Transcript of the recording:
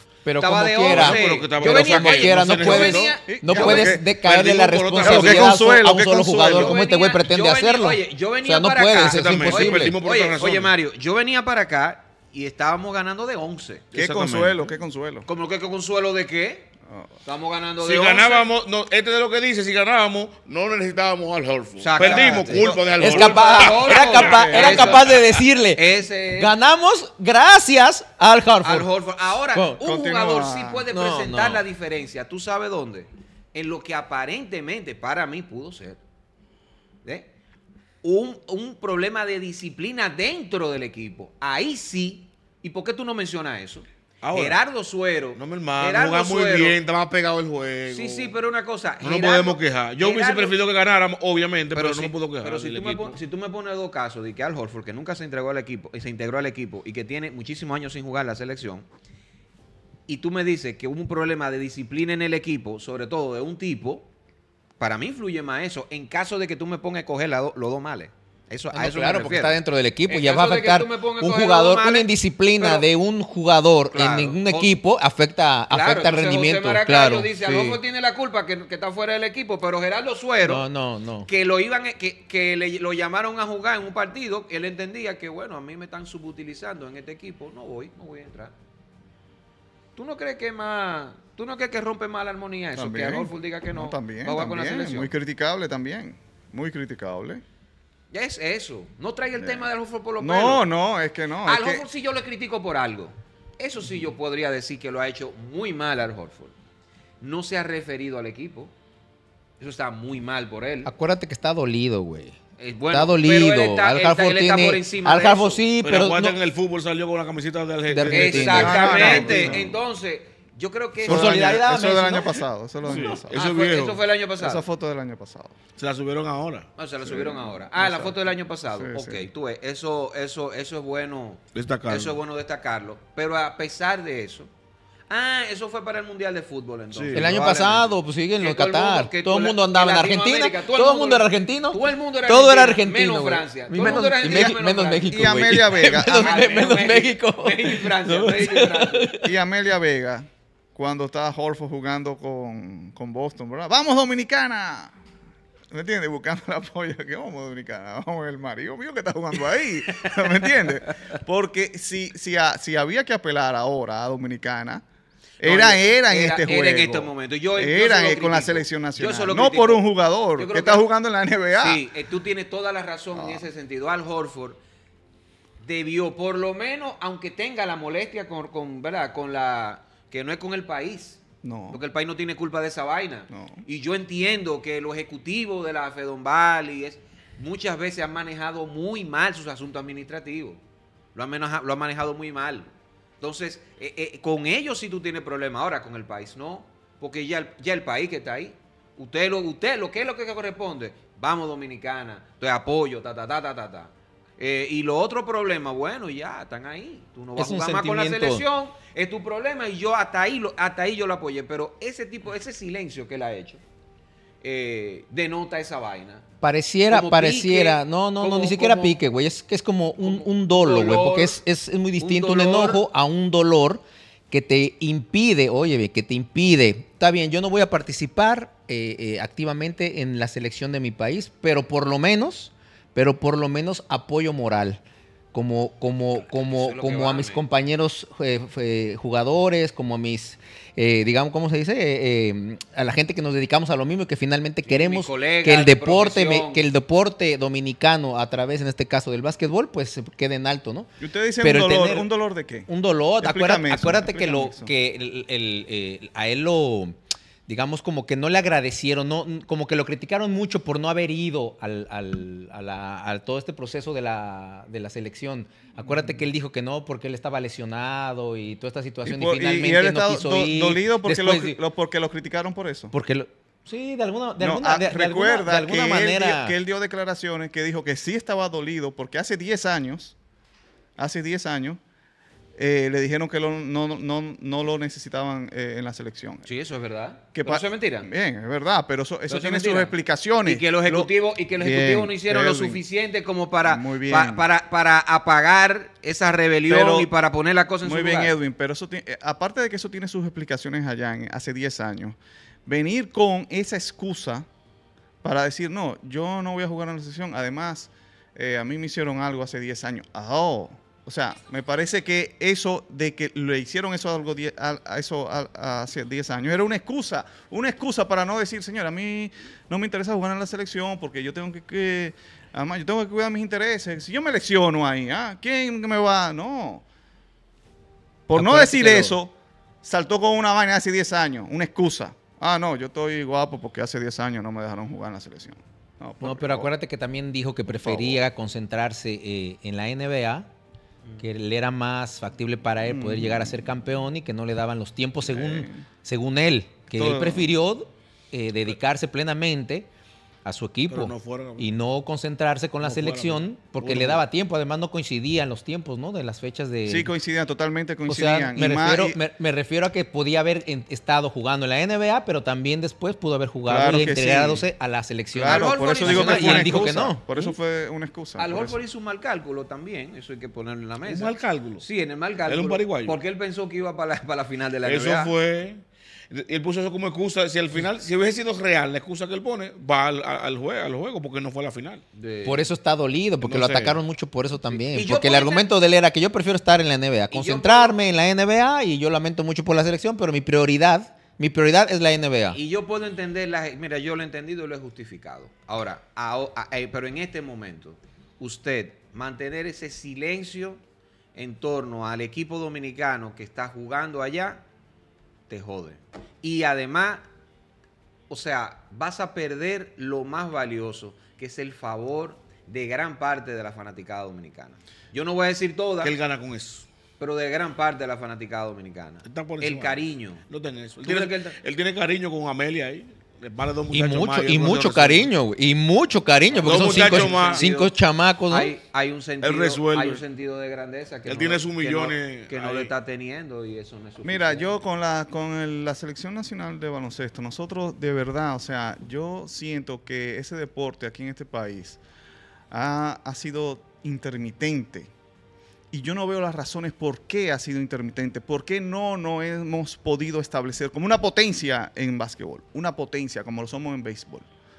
Pero Estaba como de quiera, 11. pero Yo venía como quiera, no puedes, no puedes porque decaerle la responsabilidad a un solo jugador. Como este güey pretende hacerlo. oye, yo o venía sea, no para puedes, acá. oye, Mario, yo venía para acá y estábamos ganando de 11. Qué consuelo, qué consuelo. ¿Cómo que con consuelo de qué? Estamos ganando de Si 11. ganábamos, no, este de lo que dice, si ganábamos, no necesitábamos al Horford. Perdimos culpa de Al Es Horford. capaz, era capaz, era capaz de decirle, Ese ganamos gracias al Hartford. al Horford. Ahora, un continúa. jugador sí puede No, presentar no. la diferencia. ¿Tú sabes dónde? En lo que aparentemente para mí pudo ser. ¿Eh? Un, un problema de disciplina dentro del equipo. Ahí sí. ¿Y por qué tú no mencionas eso? Ahora, Gerardo Suero. No, mi hermano, jugaba muy Suero- bien, estaba pegado el juego. Sí, sí, pero una cosa. No nos podemos quejar. Yo hubiese Gerardo- preferido que ganáramos, obviamente, pero, si, no me puedo quejar. pero si, tú me pon- si tú me pones dos casos de que Al Horford, que nunca se entregó al equipo, y se integró al equipo y que tiene muchísimos años sin jugar la selección, y tú me dices que hubo un problema de disciplina en el equipo, sobre todo de un tipo, para mí influye más eso en caso de que tú me pongas a coger los dos males. Eso, a eso claro, porque está dentro del equipo. En Ya va a afectar un jugador, males, una indisciplina pero- de un jugador Claro. en ningún equipo afecta, Claro, afecta el rendimiento. José claro. dice, sí. Adolfo tiene la culpa que, que está fuera del equipo, pero Gerardo Suero, No, no, no. que lo iban que, que le- lo llamaron a jugar en un partido, él entendía que bueno, a mí me están subutilizando en este equipo, no voy, no voy a entrar. ¿Tú no crees que es más, tú no crees que rompe más la armonía eso, que Adolfo diga que no, también, va a jugar con la también. selección? Muy criticable también. Muy criticable. Ya es eso, no traiga el tema de Adolfo por los No, pelos. no, es que no. Al que- Horford sí yo le critico por algo. Eso sí yo podría decir que lo ha hecho muy mal al Horford. No se ha referido al equipo. Eso está muy mal por él. Acuérdate que está dolido, güey. Eh, bueno, está pero él dolido. está- Al está tiene. por encima Al eso. sí, Pero, pero. no- en el fútbol salió con la camiseta de Argentina. De Argentina. Exactamente. No, no, no. Entonces, yo creo que Eso Por eso, del año- solidaridad, Eso del año pasado. Eso, es del año Sí. pasado. Ah, Eso fue- viejo. eso fue el año pasado. Esa foto del año pasado. Se la subieron ahora. Ah, se la subieron ahora. Ah, la Exacto. foto del año pasado. Sí, ok, sí. tú ves, eso, eso, eso es bueno. Destacarlo. Eso es bueno destacarlo. Pero a pesar de eso. Ah, eso fue para el Mundial de Fútbol entonces. Sí. El año pasado, pues siguen Que en todo el Qatar. todo el la- mundo andaba en Argentina. Todo el mundo era argentino. Todo el mundo era Todo era argentino, menos. Francia. Todo el menos, mundo era y argentino, menos menos Francia. México. Y. Amelia Vega. menos, menos México. México y Francia. México y Francia. Y Amelia Vega, cuando estaba Horford jugando con, con Boston, ¿verdad? ¡Vamos, Dominicana! ¿Me entiendes? Buscando el apoyo. que vamos, Dominicana? Vamos, el marido mío que está jugando ahí. ¿Me entiendes? Porque si, si, a- si había que apelar ahora a Dominicana, era, No, era en era- este era juego. en estos momentos. Yo- era con la selección nacional. No por un jugador que, está jugando en la NBA. Sí, eh, tú tienes toda la razón en ese sentido. Al Horford debió, por lo menos, aunque tenga la molestia con, con, ¿verdad? Con la que no es con el país. No. Porque el país no tiene culpa de esa vaina. No. Y yo entiendo que los ejecutivos de la Fedonval y es, muchas veces han manejado muy mal sus asuntos administrativos. Lo han, lo han manejado muy mal. Entonces, eh, eh, con ellos sí tú tienes problema. Ahora con el país no. Porque ya el, ya el país que está ahí. Usted lo, usted, lo que es lo que corresponde. Vamos, Dominicana. Te apoyo, ta, ta, ta, ta, ta, ta. Eh, y los otros problemas, bueno, ya están ahí. Tú no vas Es a jugar más con la selección, es tu problema y yo hasta ahí, lo, hasta ahí yo lo apoyé. Pero ese tipo, ese silencio que él ha hecho, eh, denota esa vaina. Pareciera, Como pareciera, pique, no, no, no, ni siquiera como- pique, güey, es que es como un, un dolo, güey, porque es, es, muy distinto un, enojo a un dolor que te impide, oye, que te impide, está bien, yo no voy a participar eh, eh, activamente en la selección de mi país, pero por lo menos, pero por lo menos apoyo moral. Como, como, como, como a mis compañeros eh, eh, jugadores, como a mis, eh, digamos, ¿cómo se dice? Eh, eh, a la gente que nos dedicamos a lo mismo y que finalmente queremos que el de deporte, me- que el deporte dominicano, a través, en este caso, del básquetbol, pues se quede en alto, ¿no? Y usted dice Pero un dolor, tener- ¿un dolor de qué? Un dolor. Explícame Acuérdate, eso, acuérdate que, lo, eso. que el- el- el- a él lo, digamos, como que no le agradecieron, no, como que lo criticaron mucho por no haber ido al, al- a, la- a todo este proceso de la, de la selección. Acuérdate que él dijo que no porque él estaba lesionado y toda esta situación y, por- y- finalmente y él no quiso do- ir. dolido porque lo, de- lo- porque lo criticaron por eso. porque lo- sí, de alguna, de No, alguna, ah, de- recuerda de alguna que, manera. que él dio declaraciones que dijo que sí estaba dolido porque hace 10 años, hace 10 años, eh, le dijeron que lo- no, no, no lo necesitaban eh, en la selección. Sí, eso es verdad. Que Pero eso es mentira. Bien, es verdad, pero eso, eso eso es tiene sus explicaciones. Y que los Lo- ejecutivos, y que los Bien, ejecutivos no hicieron lo suficiente como para, Muy bien. pa- para, para apagar esa rebelión Pero- y para poner la cosa en Muy su bien, lugar. Edwin, pero eso tiene- eh, aparte de que eso tiene sus explicaciones allá en- hace 10 años, venir con esa excusa para decir, no, yo no voy a jugar en la sesión, además, eh, a mí me hicieron algo hace 10 años. Oh. O sea, me parece que eso de que le hicieron eso, algo die- a, a eso a- hace 10 años era una excusa, una excusa para no decir, señor, a mí no me interesa jugar en la selección porque yo tengo que, que además, yo tengo que cuidar mis intereses. Si yo me lesiono ahí, ¿ah? ¿quién me va? No. Por no decir eso, saltó con una vaina hace 10 años, una excusa. Ah, no, yo estoy guapo porque hace 10 años no me dejaron jugar en la selección. No, pero acuérdate que también dijo que prefería concentrarse eh, en la NBA, que le era más factible para él poder llegar a ser campeón y que no le daban los tiempos según, según él, que él prefirió eh, dedicarse plenamente a su equipo no y no concentrarse con la No selección porque Uno. le daba tiempo, además no coincidían los tiempos, ¿no? De las fechas de... Sí, coincidían, totalmente o coincidían. sea, me Y más- refiero, y- me, me refiero a que podía haber en- estado jugando en la NBA, pero también después pudo haber jugado Claro y sí. integrándose a la selección. Claro, Al por eso hizo digo que una- fue y una él dijo que no. Por eso fue una excusa. Al eso. hizo un mal cálculo también, eso hay que ponerlo en la mesa. ¿Un mal cálculo? Sí, en el mal cálculo. un pariguayo. Porque él pensó que iba para la, para la final de la Eso NBA. fue. Él puso eso como excusa. Si al final, si hubiese sido real la excusa que él pone, va al, al, jue- al juego porque no fue a la final. De- Por eso está dolido, porque No lo sé. atacaron mucho por eso también. Porque el argumento de él era que yo prefiero estar en la NBA, yo concentrarme en la NBA y yo lamento mucho por la selección, pero mi prioridad, mi prioridad es la NBA. Y yo puedo entender, la, mira, yo lo he entendido y lo he justificado. Ahora, a- eh, pero en este momento, usted mantener ese silencio en torno al equipo dominicano que está jugando allá, te jode. Y además, o sea, vas a perder lo más valioso, que es el favor de gran parte de la fanaticada dominicana. Yo no voy a decir toda, Que él gana con eso. pero de gran parte de la fanaticada dominicana. Está por El cariño. No tiene eso. Él ¿Tú tiene, crees que él- él tiene cariño con Amelia ahí. Le vale dos Y mucho, más y mucho cariño, güey, y mucho cariño, porque Dos son cinco, muchachos más. cinco chamacos, ¿no? hay, hay un sentido, resuelve. hay un sentido de grandeza que Él no, tiene lo- sus que no- millones que no, lo está teniendo y eso no es suficiente. Mira, yo con la con el- la selección nacional de baloncesto, nosotros de verdad, o sea, yo siento que ese deporte aquí en este país ha, ha sido intermitente. Y yo no veo las razones por qué ha sido intermitente, por qué no, no hemos podido establecer como una potencia en básquetbol, una potencia como lo somos en béisbol.